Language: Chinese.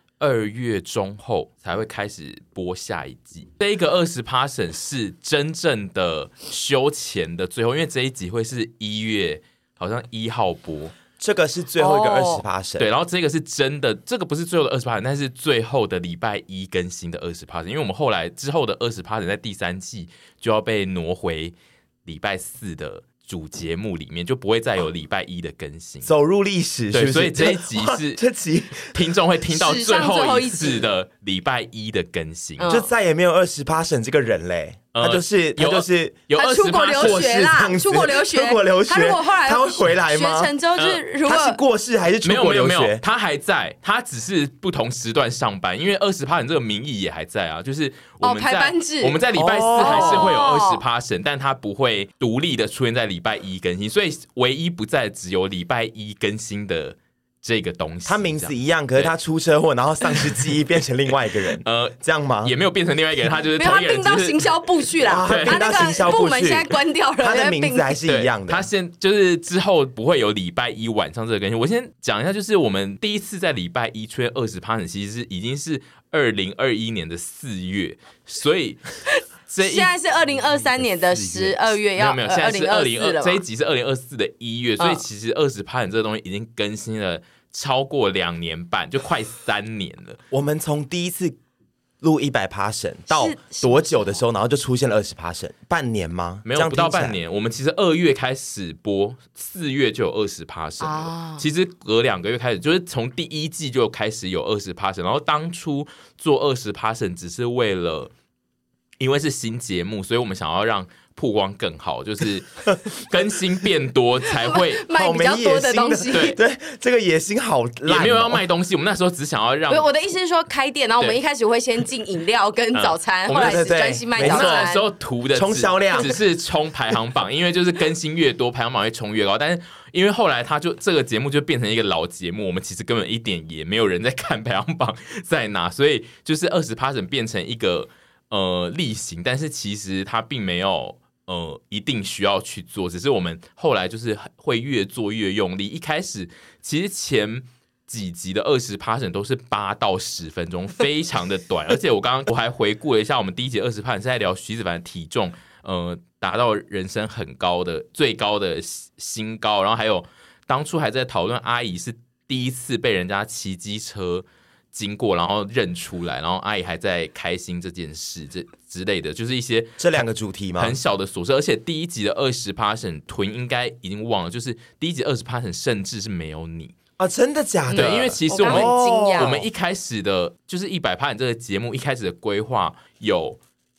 二月中后才会开始播下一季。这一个二十 p a s s o n 是真正的休前的最后，因为这一集会是一月好像一号播，这个是最后一个二哦十八省，对，然后这个是真的，这个不是最后的二十 p a s 但是最后的礼拜一更新的二十 p a s 因为我们后来之后的二十 p a s 在第三季就要被挪回礼拜四的。主节目里面就不会再有礼拜一的更新，走入历史，对是不是所以这一 集哇是这集听众会听到史最上最后后一一次集的礼拜一的更新，嗯就再也没有二十八省这个人嘞，呃他就是他有呃就是。有他二啊出十国留或是学这啦样，子出国留学， 出国留学他如果后来他会回来吗呃学成之后就是如果他是过世还是出没有国没有留没有，学？他还在，他只是不同时段上班，因为二十 p a 这个名义也还在啊，就是我们哦在、排班制我们在礼拜四还是会有二十哦 p a 但他不会独立的出现在礼拜一更新，所以唯一不在只有礼拜一更新的这个东西，他名字这样一样，可是他出车祸，然后丧失记忆，变成另外一个人，呃 这样吗？也没有变成另外一个人，他就是没有同他一个人，并到只是行销部去啦，对他啊并到行那销个部去部门现在关掉了，他的在名并字还是对一样的。他现就是之后不会有礼拜一晚上这个更新。我先讲一下，就是我们第一次在礼拜一吹二十 p a 其实是已经是二零二一年的四月，所以这一现在是二零二三年的十二月，没有要没有，现二在是零二二零四二了这一嘛？集是二零二四的一月，所以嗯其实二十 p a 这个东西已经更新了超过两年半，就快三年了。我们从第一次录一百趴省到多久的时候，然后就出现了二十趴省，半年吗？没这有样不到听起来半。年，我们其实二月开始播，四月就有二十 p a 了。啊其实隔两个月开始，就是从第一季就开始有二十 p a 然后当初做二十 p a 只是为了，因为是新节目，所以我们想要让曝光更好，就是更新变多才 会。卖比较多的东西好。没野心的 对，这个野心好也烂、哦，没有要卖东西，我们那时候只想要让不是我的意思是说，开店，然后我们对一开始会先进饮料跟早餐，我后们来是嗯对对对专心卖没早错那餐时。候图的只冲销量只是冲排行榜， 因为就是更新越多，排行榜会冲越高。但是因为后来他就这个节目就变成一个老节目，我们其实根本一点也没有人在看排行榜在哪， 所以就是二十 p a 变成一个呃例行，但是其实它并没有。呃，一定需要去做，只是我们后来就是会越做越用力。一开始其实前几集的二十 p a s s 都是八到十分钟，非常的短。而且我刚刚我还回顾了一下，我们第一集二十 p a 是在聊徐子凡体重，呃，达到人生很高的最高的新新高，然后还有当初还在讨论阿姨是第一次被人家骑机车。经过，然后认出来，然后阿姨还在开心这件事，这之类的，就是一些这两个主题吗？很小的琐事，而且第一集的二十 p a s s 屯应该已经忘了，就是第一集二十 p a s s 甚至是没有你，啊，真的假的？对，因为其实我我刚们刚很惊讶，我们一开始的就是一百 p a 这个节目一开始的规划有